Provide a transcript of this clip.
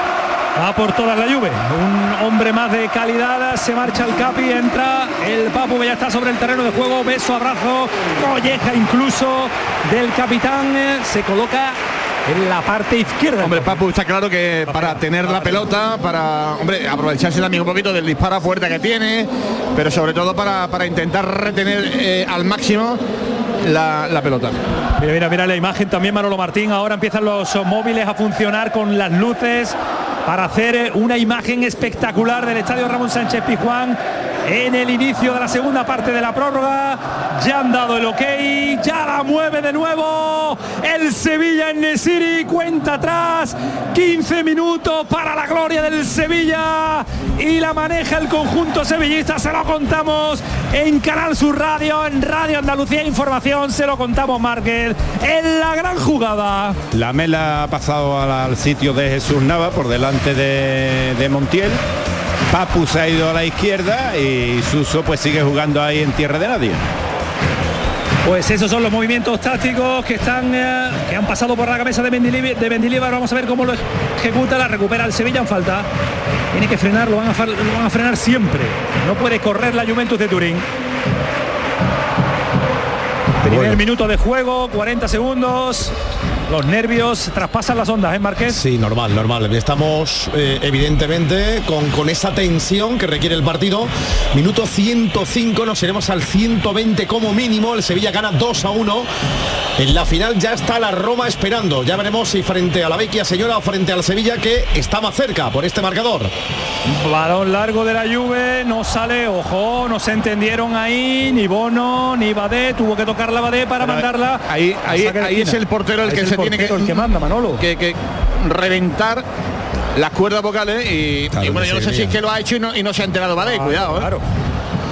Va por todas la Juve. Un hombre más de calidad. Se marcha el Capi, entra el Papu ya está sobre el terreno de juego. Beso, abrazo, colleja incluso del capitán. Se coloca en la parte izquierda. Hombre, Papu está claro que para tener la pelota, para hombre, aprovecharse también un poquito del disparo a puerta que tiene, pero sobre todo para, para intentar retener eh, al máximo la, la pelota. Mira, mira, mira la imagen también Manolo Martín. Ahora empiezan los móviles a funcionar con las luces para hacer eh, una imagen espectacular del estadio Ramón Sánchez Pizjuán en el inicio de la segunda parte de la prórroga. Ya han dado el ok, ya la mueve de nuevo el Sevilla en Nesiri, cuenta atrás, 15 minutos para la gloria del Sevilla y la maneja el conjunto sevillista, se lo contamos en Canal Sur Radio, en Radio Andalucía Información, se lo contamos Márquez, en la gran jugada. La Mela ha pasado al, sitio de Jesús Nava por delante de, de Montiel. Papu se ha ido a la izquierda y Suso pues sigue jugando ahí en tierra de nadie. Pues esos son los movimientos tácticos que están eh, que han pasado por la cabeza de Mendilibar, de Mendilibar. Vamos a ver cómo lo ejecuta, la recupera el Sevilla en falta. Tiene que frenar, lo van a, fa- lo van a frenar siempre. No puede correr la Juventus de Turín. Primer minuto de juego, 40 segundos. Los nervios traspasan las ondas, ¿eh, Marqués? Sí, normal, normal. Estamos eh, evidentemente con, con esa tensión que requiere el partido. Minuto 105, nos iremos al 120 como mínimo. El Sevilla gana 2 a 1. En la final ya está la Roma esperando. Ya veremos si frente a la Vecchia Señora o frente al Sevilla que está más cerca por este marcador. Balón largo de la Juve, no sale, ojo, no se entendieron ahí, ni Bono, ni Badé, tuvo que tocar la Badé para mandarla. Ahí, ahí, es el portero el Ahí que se tiene que, el que manda, Manolo. que, que reventar las cuerdas vocales y, Claro y bueno, yo no sé si es que lo ha hecho y no, y no se ha enterado, ¿vale? Cuidado, ¿eh? Claro.